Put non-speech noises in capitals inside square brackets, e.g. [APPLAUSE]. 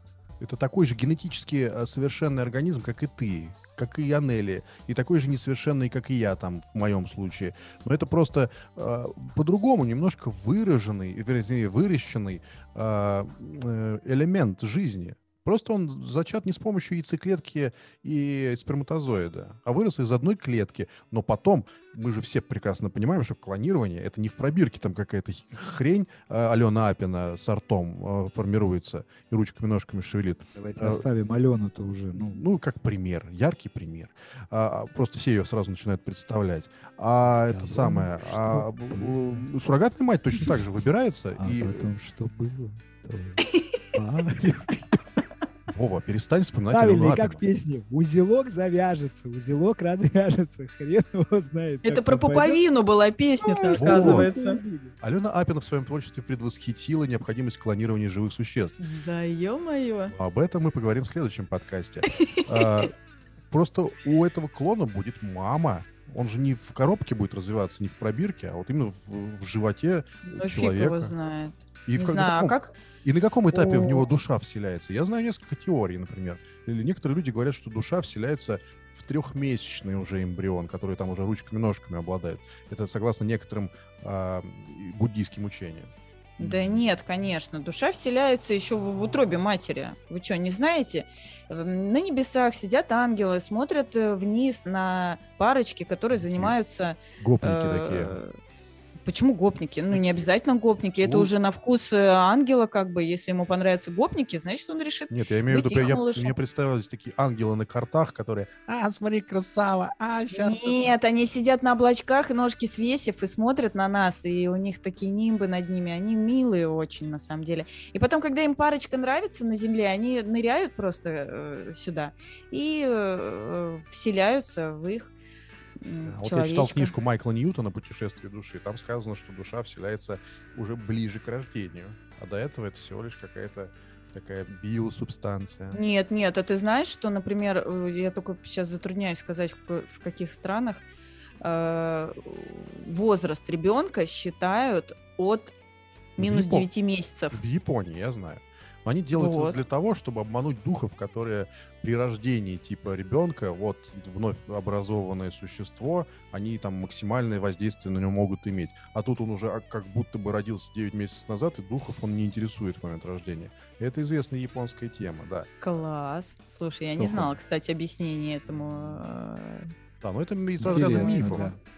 Это такой же генетически э, совершенный организм, как и ты, как и Анели, и такой же несовершенный, как и я там в моем случае. Но это просто э, по-другому немножко выраженный, вернее, выращенный э, э, элемент жизни. Просто он зачат не с помощью яйцеклетки и сперматозоида, а вырос из одной клетки. Но потом, мы же все прекрасно понимаем, что клонирование — это не в пробирке там какая-то х- хрень э, Алена Апина с ртом э, формируется и ручками-ножками шевелит. Давайте А- оставим Алену-то уже. Ну, Ну, ну, как пример, яркий пример. А, а, просто все ее сразу начинают представлять. А это Представляем, самое, что а, было. б- б- суррогатная мать точно так же выбирается. а и потом что было? то Вова, перестань вспоминать Алену Правильно, и как в Апину. песне. Узелок завяжется, узелок развяжется. [LAUGHS] Хрен его знает. Это как про он пойдет. пуповину была песня-то, вот. оказывается. Алена Апина в своем творчестве предвосхитила необходимость клонирования живых существ. Да ё-моё. Но Об этом мы поговорим в следующем [LAUGHS] подкасте. А, Просто у этого клона будет мама. Он же не в коробке будет развиваться, не в пробирке, а вот именно в, в животе. Ну, фиг его человека. знает. И Не в как- ну, на знаю, а каком как? И на каком этапе в О. него душа вселяется? Я знаю несколько теорий, например. Или некоторые люди говорят, что душа вселяется в трехмесячный уже эмбрион, который там уже ручками-ножками обладает. Это согласно некоторым а, и буддийским учениям. Да нет, конечно. Душа вселяется еще в, в утробе матери. Вы что, не знаете? Эм, На небесах сидят ангелы, смотрят э, вниз на парочки, которые занимаются... Гопники такие. э, Почему гопники? Ну, не обязательно гопники. Это Ну. уже на вкус э, ангела, как бы. Если ему понравятся гопники, значит, он решит... Нет, я имею в виду, быть их я- малышом. мне представились такие ангелы на картах, которые «А, смотри, красава! А, сейчас...» Нет, они сидят на облачках, ножки свесив, и смотрят на нас, и у них такие нимбы над ними, они милые очень, на самом деле. И потом, когда им парочка нравится на земле, они ныряют просто э, сюда и э, вселяются в их м, э, А, Вот я читал человечка. книжку Майкла Ньютона «Путешествие души». Там сказано, что душа вселяется уже ближе к рождению. А до этого это всего лишь какая-то такая биосубстанция. Нет, нет, а ты знаешь, что, например, э, я только сейчас затрудняюсь сказать, в ка- в каких странах э, возраст ребенка считают от минус Япон- 9 месяцев. В Японии, я знаю. Но они делают это Ну Вот. для того, чтобы обмануть духов, которые при рождении типа ребенка, вот вновь образованное существо, они там максимальное воздействие на него могут иметь. А тут он уже а, как будто бы родился 9 месяцев назад, и духов он не интересует в момент рождения. Это известная японская тема, да. Класс. Слушай, я не Супер. знала, кстати, объяснение этому. э, Да, но это из разряда Интересно, мифов. да.